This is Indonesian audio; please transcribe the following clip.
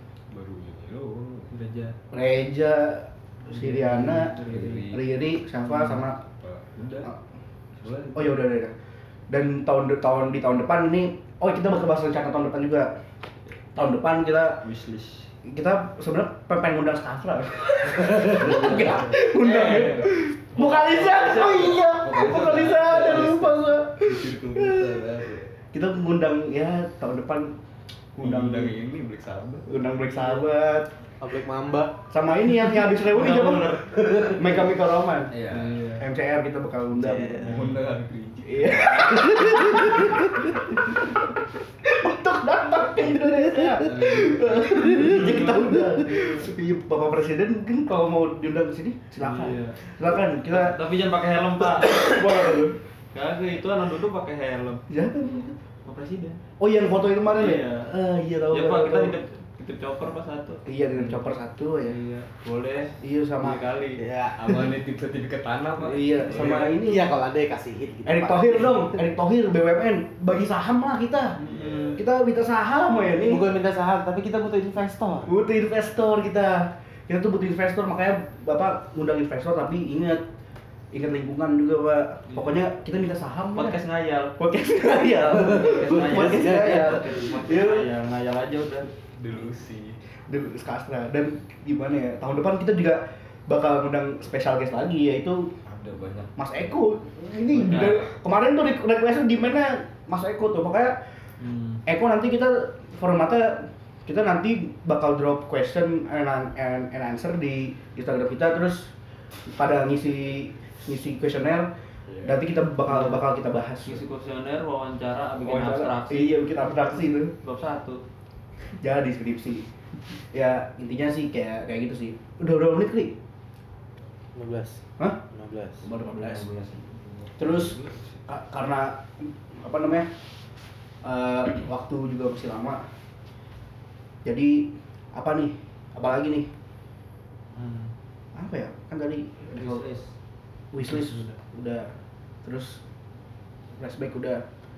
baru ini Oh. lo Gereja. Reja Siriana Riri. Riri siapa sama Pak. udah Ah. Boleh. oh ya udah udah udah. dan tahun de- tahun di tahun depan ini oh kita bakal bahas rencana tahun depan juga tahun depan kita iya. wishlist kita sebenarnya pe- pengen ngundang Stafra enggak undang Eh. vokalisa oh iya vokalisa ada lupa gua Circle kita ada. kita ngundang ya tahun depan ngundang undang ini beli sabar ngundang Black Sahabat Ablek Mamba sama ini yang yang habis reuni Undang siapa Ular. Mega Mega Roman iya MCR kita bakal undang Iya. undang kelinci iya untuk datang ke Indonesia Jadi kita undang Iya, Bapak Presiden mungkin kalau mau diundang ke sini silakan Iya. silakan kita Tapi jangan pakai helm, Pak. boleh dulu Kagak itu anak duduk pakai helm. Jangan. Pak Ya. Presiden. oh yang foto itu kemarin ya Iya. Ah, iya tahu Ya tahu, Pak, kita tahu. hidup hidup chopper Pak satu. iya dengan chopper satu ya Iya, boleh. iya sama Tiga kali. ya sama nitip sertifikat tanah pak iya sama ini ini ya kalau ada ya kasihin gitu Pak. Erick Thohir dong, Erick Thohir BUMN bagi saham lah kita. Hmm. Kita minta saham ya ini. bukan minta saham tapi kita butuh investor Butuh investor kita. Kita tuh butuh investor makanya Bapak ngundang investor tapi ingat ingat lingkungan juga Pak. Pokoknya kita minta saham lah. Podcast ngayal. podcast ngayal. Podcast ngayal. Podcast Iya. ngayal. Ngayal aja udah. delusi Dan Skastra dan gimana ya? Tahun depan kita juga bakal ngundang special guest lagi yaitu ada banyak Mas Eko. Ini Benar. udah- kemarin tuh request di mana Mas Eko tuh makanya Hmm. Eko nanti kita formatnya kita nanti bakal drop question and, and, and answer di Instagram kita terus pada ngisi ngisi kuesioner Iya. nanti kita bakal bakal kita bahas Isi kuesioner, wawancara, bikin Wawancara. abstraksi. iya bikin abstraksi itu Bab satu. jadi skripsi ya intinya sih kayak kayak gitu sih udah berapa menit kali 15 Hah? 15 baru 15 terus ka- karena apa namanya eh, waktu juga masih lama jadi apa nih apalagi nih Hmm. apa ya kan tadi Wishlist. wishlist udah. terus flashback udah